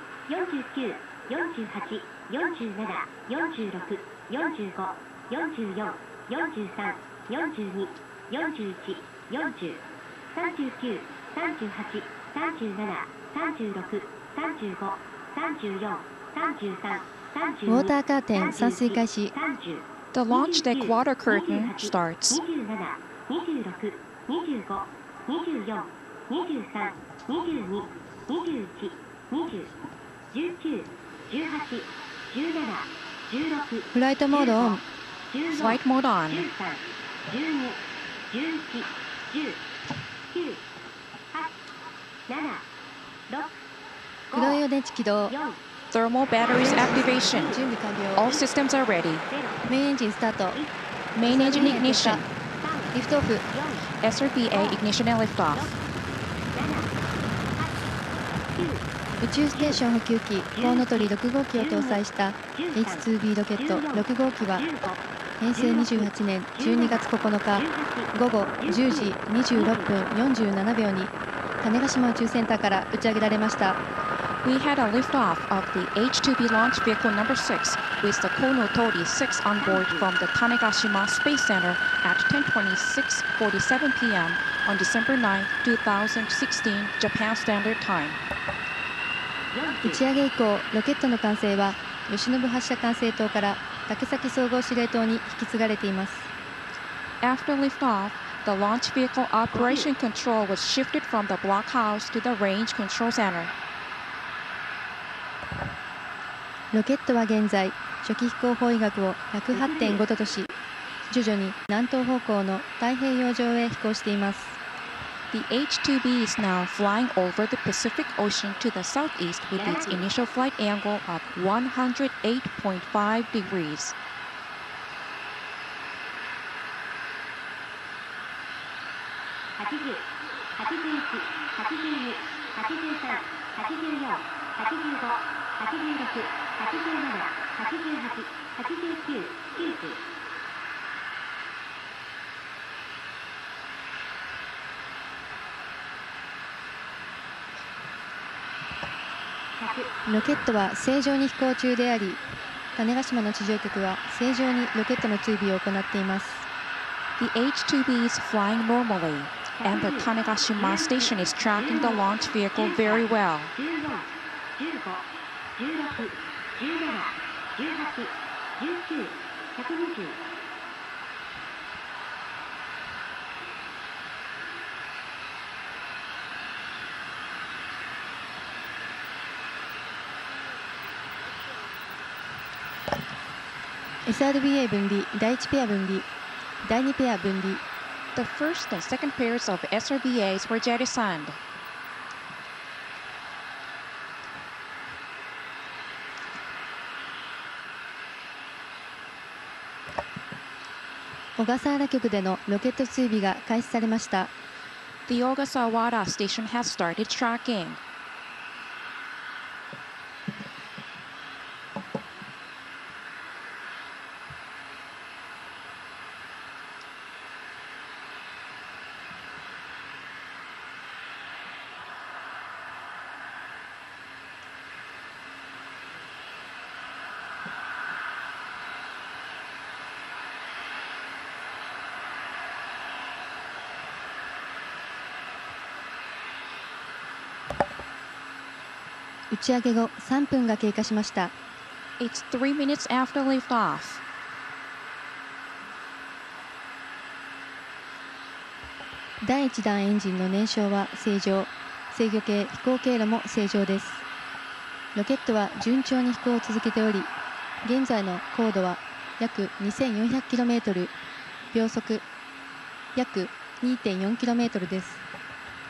49、48、47、46、45、44、43、42、41、40、39、38、37、36、35、34、33、32、ウォーターカーテン散水開始 The launch deck water curtain starts. 27、26、25、24、23、22、21、20、19、18、17、16、フライトモードオン15 Flight mode on. 13、12、11、10、9、8、7、6、駆動用電池起動4、Thermal batteries activation. 準備完 All 了 systems are ready. 0、メインエンジンスタート Main engine ignition. リフトオフ SRBA ignition and liftoff. 宇宙ステーション補給機コウノトリ6号機を搭載した H2B ロケット6号機は平成28年12月9日午後10時26分47秒に種子島宇宙センターから打ち上げられました we had a liftoff of the H-2B launch vehicle number 6 with the Kono Tori 6 on board from the Tanegashima Space Center at 10.26.47 p.m. on December 9, 2016, Japan Standard Time. 打ち上げ以降、ロケットの完成は吉信発射管制塔から竹崎総合司令塔に引き継がれています。After liftoff, the launch vehicle operation control was shifted from the blockhouse to the range control center. ロケットは現在初期飛行方位角を108.5度とし徐々に南東方向の太平洋上へ飛行しています The H-2B is now flying over the Pacific Ocean to the southeast with its initial flight angle of 108.5 degrees. 80、81、82、83、84、85、86、87、88、89、90。ロケットは正常に飛行中であり種子島の地上局は正常にロケットの追尾を行っています The H-2B is flying normally, and the Tanegashima station is tracking the launch vehicle very well. 14、15、16、17、18、19、120。SRBA 分離、第1ペア分離、第2ペア分離。The first and second pairs of SRBAs were jettisoned. 小笠原局でのロケット追尾が開始されました The Ogasawara station has started tracking. 打ち上げ後3分が経過しました。It's three minutes after liftoff. 第1段エンジンの燃焼は正常。制御系飛行経路も正常です。ロケットは順調に飛行を続けており現在の高度は約 2400km 秒速約 2.4km です